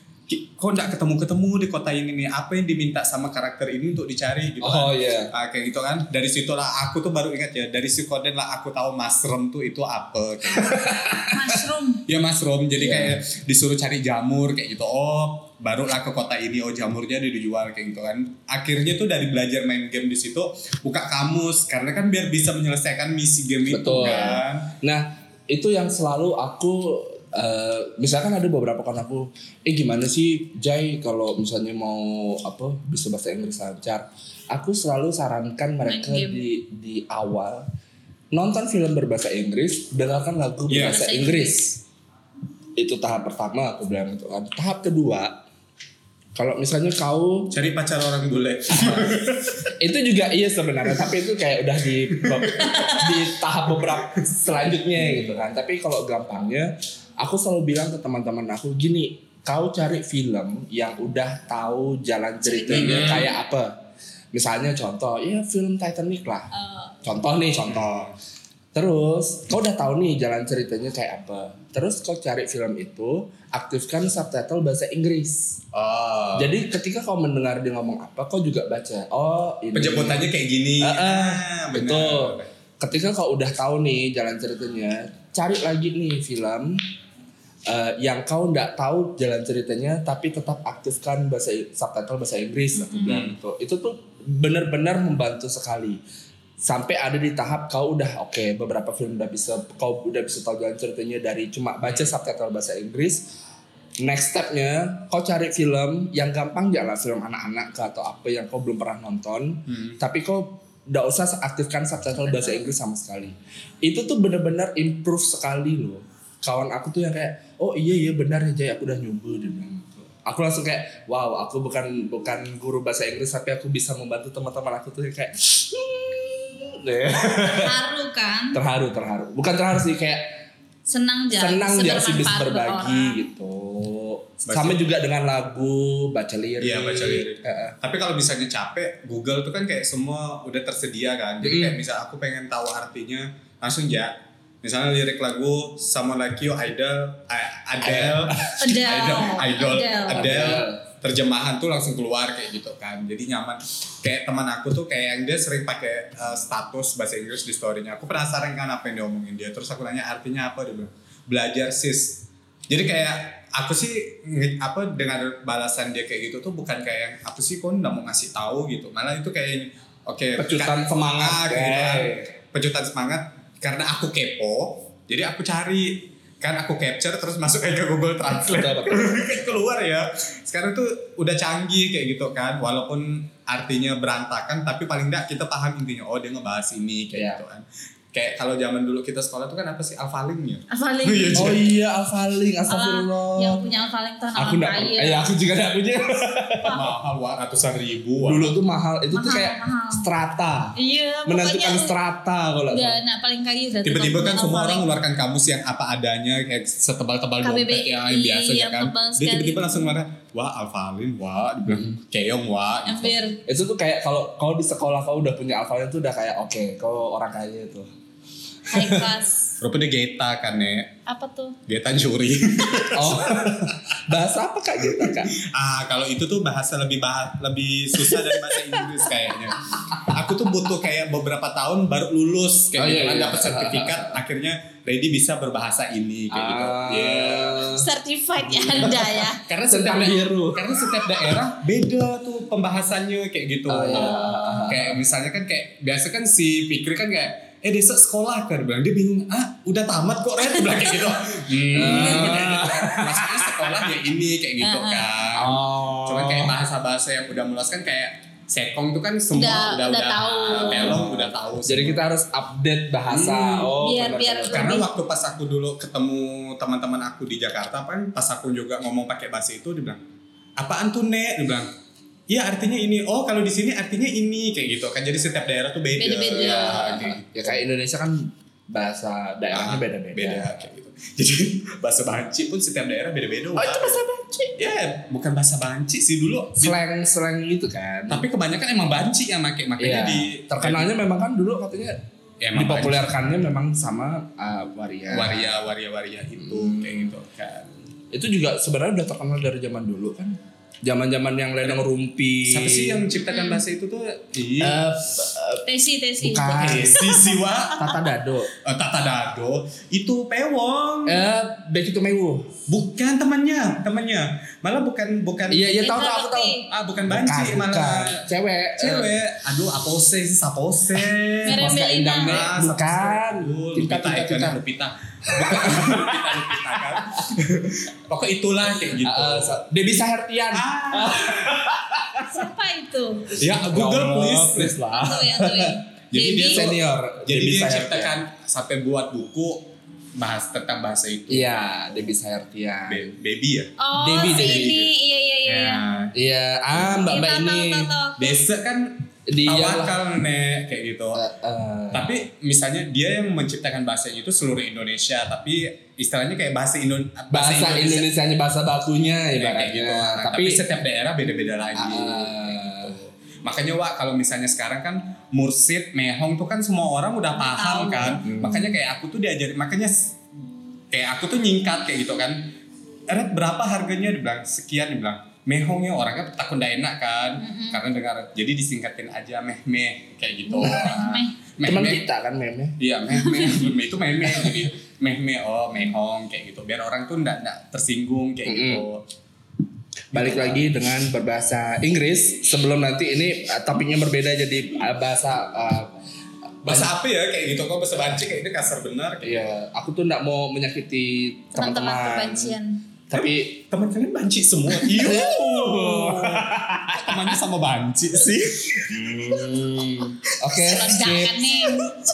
"Ki, kok nggak ketemu-ketemu di kota ini nih apa yang diminta sama karakter ini untuk dicari gitu kan. Oh iya. Ah, kayak gitu kan dari situ lah aku tuh baru ingat ya dari psikoden lah aku tahu mushroom tuh itu apa kayak gitu. Mushroom. ya mushroom jadi Iya. kayak disuruh cari jamur kayak gitu oh barulah ke kota ini oh jamurnya dia dijual kayak gitu kan akhirnya tuh dari belajar main game di situ buka kamus karena kan biar bisa menyelesaikan misi game itu Betul. kan Nah, itu yang selalu aku eh, misalkan ada beberapa kawan aku, eh gimana sih Jai kalau misalnya mau apa bisa bahasa Inggris lancar? Aku selalu sarankan mereka Main game. di di awal nonton film berbahasa Inggris, dengarkan lagu Iya. Bahasa berbahasa Inggris. Itu tahap pertama aku bilang itu kan. Tahap kedua, kalau misalnya kau cari pacar orang bule itu juga iya sebenarnya tapi itu kayak udah di di tahap beberapa selanjutnya gitu kan tapi kalau gampangnya aku selalu bilang ke teman-teman aku gini kau cari film yang udah tahu jalan ceritanya Ceritanya. kayak apa misalnya contoh ya film Titanic lah Eh, contoh nih contoh terus kau udah tahu nih jalan ceritanya kayak apa terus kau cari film itu aktifkan subtitle bahasa Inggris oh jadi ketika kau mendengar dia ngomong apa kau juga baca oh ini penjemputannya kayak gini Ah, ah, benar. betul. ketika kau udah tahu nih jalan ceritanya, cari lagi nih film eh, yang kau nggak tahu jalan ceritanya, tapi tetap aktifkan bahasa subtitle bahasa Inggris. Aku bilang gitu. Itu tuh benar-benar membantu sekali. Sampai ada di tahap kau udah oke beberapa film udah bisa kau udah bisa tahu jalan ceritanya dari cuma baca subtitle bahasa Inggris. Next stepnya kau cari film yang gampang jangan film anak-anak atau apa yang kau belum pernah nonton Hmm. tapi kok nggak usah aktifkan subtitle bahasa Inggris sama sekali itu tuh bener-bener improve sekali loh kawan aku tuh yang kayak oh iya iya benar ya Jay aku udah nyoba dia bilang gitu. aku langsung kayak wow aku bukan bukan guru bahasa Inggris tapi aku bisa membantu teman-teman aku tuh yang kayak "Hmm." Ya. haru kan? terharu terharu bukan terharu sih kayak Ya, Senang ja- senang dia sih sebermanfaat bisa buat berbagi orang. gitu sama juga dengan lagu baca lirik Iya baca lirik. Eh, eh. Tapi kalau misalnya capek, Google tuh kan kayak semua udah tersedia kan. Jadi Mm. kayak misal aku pengen tahu artinya langsung ya. Misalnya lirik lagu sama like you idol, eh, Adele, Adele. idol, idol, Adele. Adele, terjemahan tuh langsung keluar kayak gitu kan. Jadi nyaman. Kayak teman aku tuh kayak yang dia sering pakai eh, status bahasa Inggris di story-nya. Aku penasaran kan apa yang dia omongin dia. Terus aku nanya artinya apa dia bilang belajar sis. Jadi kayak aku sih nge- apa dengar balasan dia kayak gitu tuh bukan kayak yang apa sih kok nggak mau ngasih tahu gitu. Malah itu kayak oke Pecutan ka- ah, semangat, kayak gitu kan. eh. Pecutan semangat karena aku kepo. Jadi aku cari kan aku capture terus masukin ke Google Translate Betul, betul. keluar ya sekarang tuh udah canggih kayak gitu kan walaupun artinya berantakan tapi paling enggak kita paham intinya oh dia ngebahas ini kayak Iya. gitu kan kayak kalau zaman dulu kita sekolah tuh kan apa sih alfalingnya Alfaling. Iya, Oh iya, Alah, Ah, Alfaling, yang astagfirullah. punya Alfaling tuh anak Aku orang enggak, kaya. eh aku juga enggak punya. mahal wah ratusan ribu wah. Dulu tuh mahal, itu tuh Mahal, kayak mahal. strata. Iya, Menentukan pokoknya strata kalau nggak udah salah. anak paling kaya udah tiba-tiba tukang kan semua Alfaling. orang mengeluarkan kamus yang apa adanya kayak setebal-tebal dompet KBBI, ya yang biasa iya, ya kan tebal dia sekali. tiba-tiba langsung ngeluarin wah alfalin wah dibilang keong wah gitu. Hampir. Itu tuh kayak kalau kalau di sekolah kau udah punya Alfaling tuh udah kayak oke, kau orang kaya itu. High class. rupanya geta kan ya Apa tuh? geta juri Oh. Bahasa apa Kak Gita, Kak? ah kalau itu tuh bahasa lebih bah lebih susah dari bahasa Inggris kayaknya aku tuh butuh kayak beberapa tahun baru lulus kayak Oh, gitu iya, kan iya. dapat sertifikat akhirnya ready bisa berbahasa ini kayak gitu Ah. Iya. Certified ya Anda ya. karena setiap Centang biru. karena setiap daerah beda tuh pembahasannya kayak gitu Oh, iya. kayak misalnya kan kayak biasa kan si Fikri kan kayak eh desa sekolah kan Dia bilang dia bingung ah udah tamat kok Ren Dia bilang kayak gitu hmm. maksudnya sekolah ya ini kayak gitu kan Oh. cuman kayak bahasa-bahasa yang udah mulas kan kayak sekong tuh kan semua Udah- udah udah, udah tahu. pelong udah tahu Jadi semua. kita harus update bahasa. Hmm. Oh, Biar- biar benar-benar. karena lebih- waktu pas aku dulu ketemu teman-teman aku di Jakarta kan pas aku juga ngomong pakai bahasa itu dibilang apaan tuh nek dibilang iya artinya ini oh kalau di sini artinya ini kayak gitu kan jadi setiap daerah tuh beda Beda-beda. Ya, ya, kayak gitu. kayak Indonesia kan bahasa daerahnya Ah, beda-beda. beda kayak gitu jadi bahasa banci pun setiap daerah beda-beda Oh, itu bahasa banci. ya bukan bahasa banci sih dulu Di- Slang-slang gitu kan. tapi kebanyakan emang banci yang make makanya Iya. di terkenalnya memang kan dulu katanya ya, emang banci. dipopulerkannya memang sama uh, waria. waria waria waria itu kayak gitu kan Itu juga sebenarnya udah terkenal dari zaman dulu kan. Zaman-zaman yang lenong rumpi. siapa sih yang menciptakan bahasa itu tuh Eh, iya eh, Tesi, tesi. bukan Eh, si siwa Tata Dado. eh, Tata Dado itu pewong Eh, Becky Tumewu. bukan temannya temannya malah bukan bukan Iya, iya tahu Itu tahu aku tahu. Bakti. ah bukan Bukan, banci bukan. malah Cewek. eh, cewek aduh apose sih sapose Mere- Oscar Melina. Indangnya. Ah, Bukan. Sapose. Cinta, Lupita cinta, Icon, cinta. Lupita bukan Lupita Lupita kan pokok itulah kayak gitu Eh, eh, Debbie Sahertian. Ah. Siapa itu? ya Ya Google Allah, please please lah. Tuh yang tuh. ya. Jadi dia Debbie. Senior. jadi Debbie dia Sahertian. ciptakan sampai buat buku bahas tentang bahasa itu Iya, Debbie Sahertian. Ba- baby ya Oh, Debbie, si Debbie. ini. Iya, iya, iya. iya. Iya, ah Mbak Mbak Iya, tahu, ini. tahu, tahu, tahu. desa kan Dia lah. tawakal nek kayak gitu Eh, eh. tapi misalnya dia yang menciptakan bahasanya itu seluruh Indonesia tapi istilahnya kayak bahasa Indo bahasa Indonesianya bahasa bakunya kayak ibaratnya. gitu Nah, tapi, tapi, Iya, gitu. setiap daerah beda-beda lagi Ah. makanya Wak kalau misalnya sekarang kan mursid mehong tuh kan semua orang udah paham Tahu. kan Hmm. makanya kayak aku tuh diajarin makanya s- kayak aku tuh nyingkat kayak gitu kan Red berapa harganya dibilang sekian dibilang mehongnya ya orangnya takut ndak enak kan karena dengar jadi disingkatin aja meh meh kayak gitu Meh. meh teman meh kita kan meme. Iya, meh meh meh itu meh meh jadi meh meh oh mehong kayak gitu biar orang tuh ndak ndak tersinggung kayak Mm-mm. gitu. Iya. Balik lagi dengan berbahasa Inggris sebelum nanti ini eh, topiknya berbeda jadi eh, bahasa eh, Bahasa apa ya kayak gitu kok bahasa banci kayak ini kasar benar kayak. Iya, aku tuh nggak mau menyakiti Teman-teman teman-teman. kebencian. Tapi Eh, Teman kalian banci semua. Iya. Kok Temannya sama banci sih. hmm, oke, skip. Ledakan nih.